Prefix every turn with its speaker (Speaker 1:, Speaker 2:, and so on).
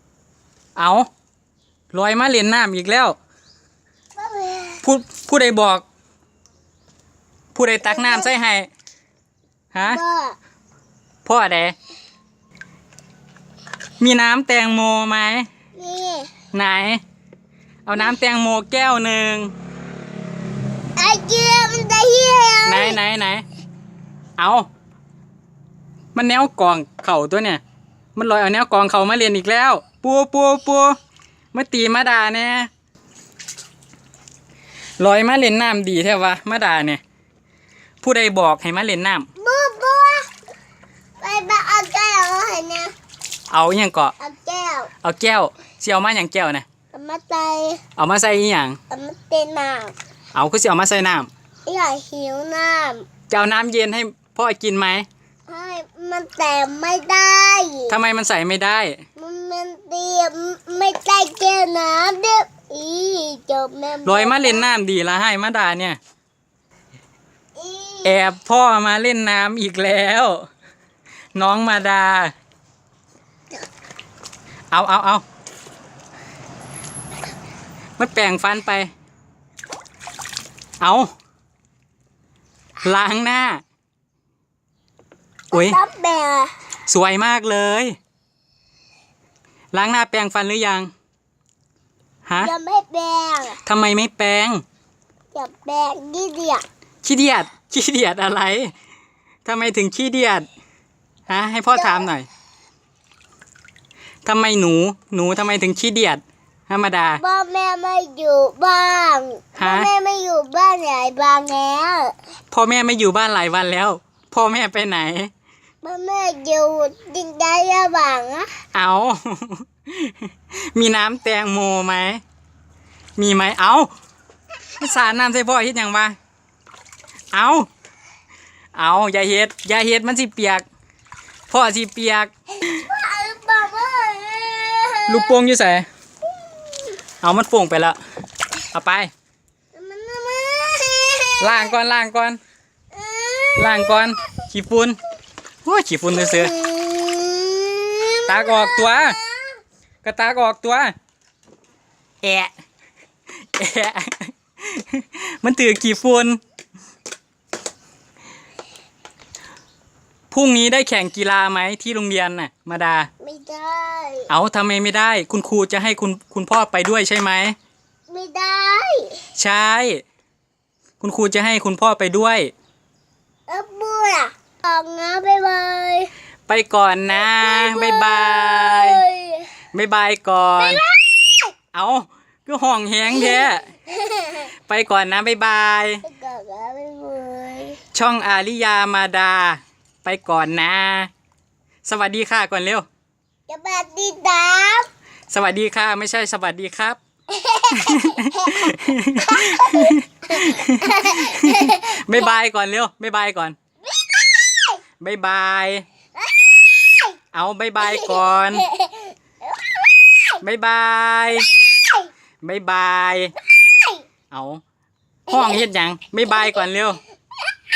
Speaker 1: เอาลอยมาเล่นน้ำอีกแล้ว ผู้ผู้ใดบอก ผู้ใดตักน้ำใส่ให้ฮะ
Speaker 2: พ่อ
Speaker 1: พ่อใดมีน้ำแตงโมไหม
Speaker 2: นี่
Speaker 1: ไหน เอาน้ำแตงโมแก้วหนึ่ง
Speaker 2: ไอ้เจี๊ยบมันจะเหี้ย
Speaker 1: ไหนไหนไหน เอามันแนวกองเข่าตัวเนี่ย มันลอยเอาแนวกองเข่ามาเรียนอีกแล้วปัวปัวปัวมาตีมาด่าเนี่ยลอยมาเล่นน้ำดีแท้วะมาด่าเนี่ย ผู้ใดบอกให้มาเล่นน้
Speaker 2: บัวบัวไปไปเอาแก้วมาให้นะำ
Speaker 1: เอาอหย่างเกาะ
Speaker 2: เอาแก้ว
Speaker 1: เอาแก้วเสียวมาอย่างแก้วนะ
Speaker 2: เอามาใส่
Speaker 1: เอามาใส่อหย่าง
Speaker 2: เอามาเต้นน้
Speaker 1: เอาคือเสียวมาใส่น้ำ
Speaker 2: อยากหิวน้ำ
Speaker 1: จะเอาน้ำเย็นให้ พ่อกินไหมำ
Speaker 2: ให้มันแต่ไม่ได้
Speaker 1: ทำไมมันใส่ไม่ได้
Speaker 2: มันมันเตียมไม่ได้แก้วน้ำเด้ออีจบแม่
Speaker 1: ลอยมาเล่นน้ำดีละให้มาด่าเนี่ย
Speaker 2: อี
Speaker 1: แอบพ่อมาเล่นน้ำอีกแล้ว น้องมาดา เอาเอาเอาไม่แปลงฟันไป เอาล้างหน้า อุ้ย
Speaker 2: ตับแบะ
Speaker 1: สวยมากเลย ล้างหน้าแปรงฟันหรือยัง ฮะ
Speaker 2: จะไม่แบง
Speaker 1: ทำไมไม่แปรง
Speaker 2: จะแบงนี่เดียว
Speaker 1: ขี้เดียดขี้เดียดอะไรทำไมถึงขี้เดียด ฮะ ให้พ่อถามหน่อยทำไมหนู หนูทำไมถึงขี้เดียด ธรรมดา
Speaker 2: พ่อแม่ไม่อยู่บ้าน
Speaker 1: ฮะ
Speaker 2: พ่อแม่ไม่อยู่บ้านใหญ่บางแล้ว
Speaker 1: พ่อแม่ไม่อยู่บ้านหลายวันแล้ว พ่อแม่ไปไหน
Speaker 2: พ่อแม่อยู่ดินแดนระหว่างอะ
Speaker 1: เอา มีน้ำแตงโมไหม มีไหม เอาสาดน้ำใส่พ่อเฮ็ดหยังวะเอา เอาอย่าเฮ็ดอย่าเฮ็ดมันสิเปียก พ่อสิเปียก
Speaker 2: บ้าบ้า
Speaker 1: ลูกโป่งอยู่ใส่เอามันโป่งไปแล้ว เอาไป
Speaker 2: มันมา
Speaker 1: ล้างก่อนล้างก่อนล้างก่อน ขี้ฝุ่น โอ้ยขี้ฝุ่นซื้อๆตากออกตัว กระตากออกตัว แอะแอะมันถือกี่ฝุ่นพรุ่งนี้ได้แข่งกีฬาไหมที่โรงเรียนน่ะ มาดา
Speaker 2: ไม่ได้
Speaker 1: เอาทำไมไม่ได้ คุณครูจะให้คุณคุณพ่อไปด้วยใช่ไหม
Speaker 2: ไม่ได้
Speaker 1: ใช่ คุณครูจะให้คุณพ่อไปด้วย
Speaker 2: เออบัว ออกนะไปบาย
Speaker 1: ไปก่อนนะบายบายบายบายก่อน เอาก็ห้องแหงแท้ไปก่อนนะบายบาย
Speaker 2: ไปก่อนนะไปบาย
Speaker 1: ช่องอาริยามาดา ไปก่อนนะ สวัสดีค่ะก่อนเร็ว
Speaker 2: จะบัดดีดาม
Speaker 1: สวัสดีค่ะไม่ใช่สวัสดีครับบายบายก่อนเร็วบายบายก่อน บายบาย เอาบายบายก่อนบายบายบายบาย เอาห้องเฮ็ดหยังบายบายก่อนเร็ว